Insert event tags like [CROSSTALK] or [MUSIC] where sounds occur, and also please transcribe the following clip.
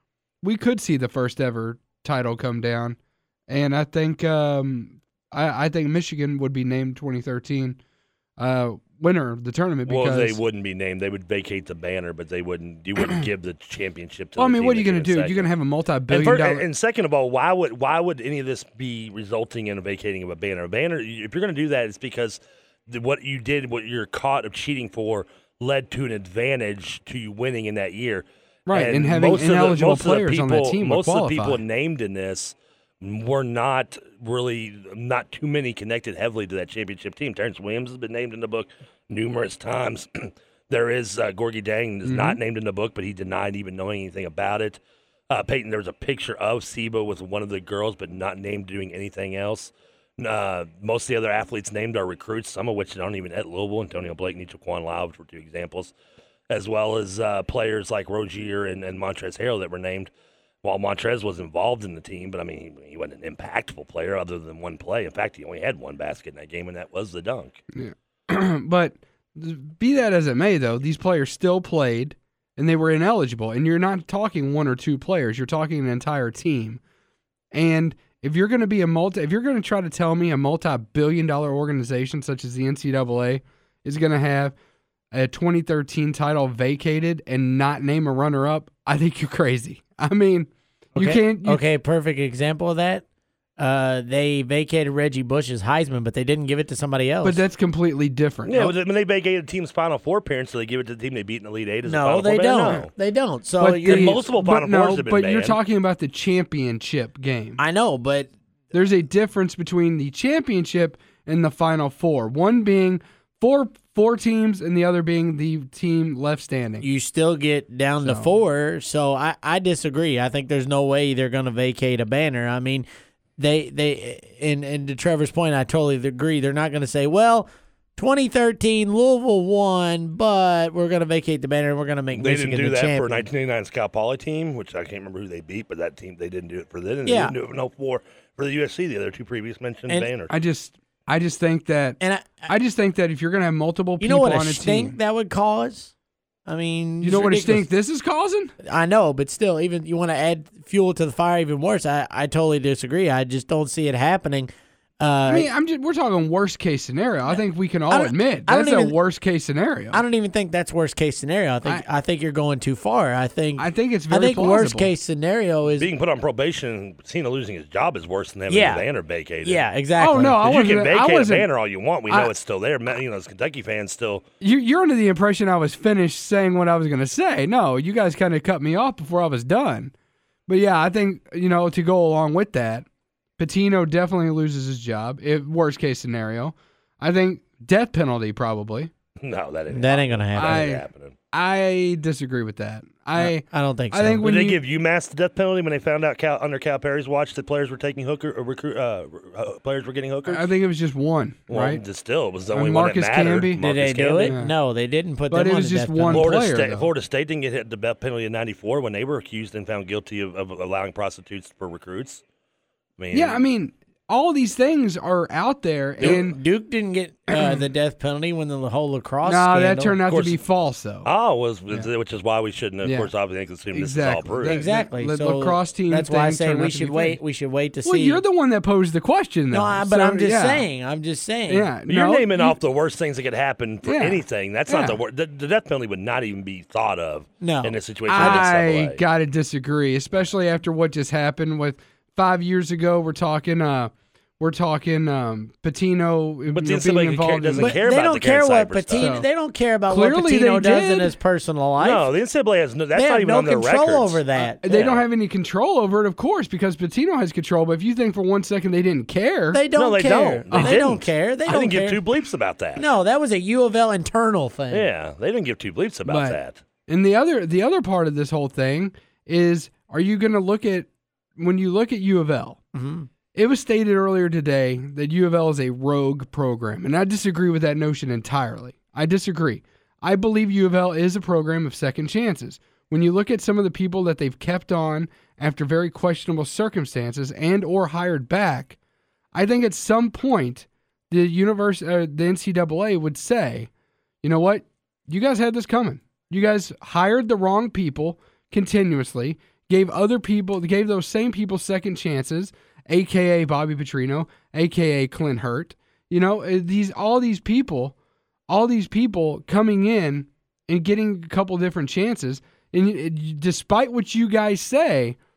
we could see the first ever title come down, and I think um I I think Michigan would be named 2013. Uh, winner of the tournament because well, they wouldn't be named. They would vacate the banner, but they wouldn't. You [CLEARS THROAT] wouldn't give the championship to. Well, I the mean, team what are that you going to came do? in You're second. going to have a And, multi-billion first, dollar. and second of all, why would why would any of this be resulting in a vacating of a banner? A banner, if you're going to do that, it's because the, what you did, what you're caught of cheating for, led to an advantage to you winning in that year. Right, and having ineligible most of players on that people- team would Most of the people qualify. named in this were not really not too many connected heavily to that championship team. Terrence Williams has been named in the book numerous times. [CLEARS THROAT] there is uh, Gorgie Dang is not Mhm. named in the book, but he denied even knowing anything about it. Uh, Peyton, there was a picture of Seba with one of the girls, but not named doing anything else. Uh, most of the other athletes named are recruits, some of which don't even at Louisville. Antonio Blake, Nietzsche Quan Lau, which were two examples, as well as uh, players like Rogier and, and Montrez Harrell that were named. While Montrez was involved in the team, but I mean, he, he wasn't an impactful player other than one play. In fact, he only had one basket in that game, and that was the dunk. Yeah. [CLEARS THROAT] but be that as it may, though, these players still played and they were ineligible. And you're not talking one or two players, you're talking an entire team. And if you're going to be a multi, if you're going to try to tell me a multi billion dollar organization such as the NCAA is going to have a 2013 title vacated and not name a runner up, I think you're crazy. I mean, you Okay, can't. You, okay, perfect example of that. Uh, they vacated Reggie Bush's Heisman, but they didn't give it to somebody else. But that's completely different. Yeah, when they vacate a team's Final Four appearance, so they give it to the team they beat in the Elite Eight. As a no, Final they Four don't. banner? No. They don't. So But you're the- uh, multiple but Final no, Fours have been But you're banned. talking about the championship game. I know, but there's a difference between the championship and the final four. One being four four teams, and the other being the team left standing. you still get down to four. So I, I disagree. I think there's no way they're going to vacate a banner. I mean, they they and and to Trevor's point, I totally agree. They're not going to say, well, 2013 Louisville won, but we're going to vacate the banner and we're going to make They Michigan didn't do the that for champion. a 1989 Scott Poly team, which I can't remember who they beat, but that team they didn't do it for them. And Yeah. They didn't do it for 04 for the USC. The other two previous mentioned banners. I just I just think that and I, just think that if you're gonna have multiple You people know what a on a stink team, that would cause? I mean, you it's know what a ridiculous. stink this is causing? I know, but still, even you want to add fuel to the fire even worse. I, I totally disagree. I just don't see it happening. Uh, I mean, I'm just, we're talking worst case scenario. I think we can all don't- admit I don't that's a even- worst case scenario. I don't even think that's worst case scenario. I think I, think you're going too far. I think I think it's I think worst case scenario is being put on probation. Cena losing his job is worse than having Yeah. the banner vacated. Yeah, exactly. Oh, no, I 'Cause you can wasn't- I vacate a wasn't- banner all you want. We know I- it's still there. Ma- You know, as Kentucky fans still. [LAUGHS] You, you're under the impression I was finished saying what I was going to say. No, you guys kind of cut me off before I was done. But yeah, I think, you know, to go along with that, Patino definitely loses his job, if worst case scenario. I think death penalty probably. No, that ain't. that ain't gonna happen. I, I disagree with that. I I don't think. I think when Did you- they give UMass the death penalty when they found out Cal, under Cal Perry's watch that players were taking hooker or recruit uh, uh, players were getting hookers? I think it was just one, Well, right? just still, it was the And only one Marcus that mattered. Camby? Did Marcus they do Camby. it? No, they didn't put But them it on was the just death penalty. one Florida player, State, though. Florida State didn't get hit the death penalty in '94 when they were accused and found guilty of, of allowing prostitutes for recruits. I mean, Yeah, I mean, all these things are out there. And Duke, Duke didn't get [CLEARS THROAT] uh, the death penalty when the whole lacrosse. no, that scandal- turned out to course- be false, though. oh, was which is why we shouldn't, of Yeah. course, obviously assume this is all Exactly. proof. That- Exactly. the so lacrosse team That's why I thing say turned out we to be should fake. wait. We should wait to Well, see. you're the one that posed the question, though. no, I- but So, I'm just yeah. saying. I'm just saying. Yeah, You're no, naming you- off the worst things that could happen for Yeah. anything. That's Yeah. not the worst. The, the death penalty would not even be thought of No. in this situation. in I NCAA. gotta disagree, especially after what just happened with five years ago. We're talking, uh, we're talking um, Patino you know, the NCAA being care- involved. doesn't in, But care they about don't the care Karen what Cypher stuff. Patino. So- They don't care about what Clearly they Patino does in did. his personal life. no, the NCAA has no. That's they not have even no on their control records. over that. They don't have any control over it, of course, because Patino has control. But if you think for one second they didn't care, They don't no, they care. Oh, don't. They, They didn't. don't care. They I don't didn't care. give two bleeps about that. No, that was a U of L internal thing. Yeah, they didn't give two bleeps about But- that. And the other the other part of this whole thing is are you going to look at when you look at U of L? It was stated earlier today that U of L is a rogue program, and I disagree with that notion entirely. I disagree. I believe U of L is a program of second chances. When you look at some of the people that they've kept on after very questionable circumstances and or hired back, I think at some point the universe, uh, the NCAA would say, you know what? You guys had this coming. You guys hired the wrong people continuously, gave other people, gave those same people second chances, eh, aka Bobby Petrino, aka Clint Hurt. You know, uh, these all these people all these people coming in and getting a couple different chances. And you- you- despite what you guys say,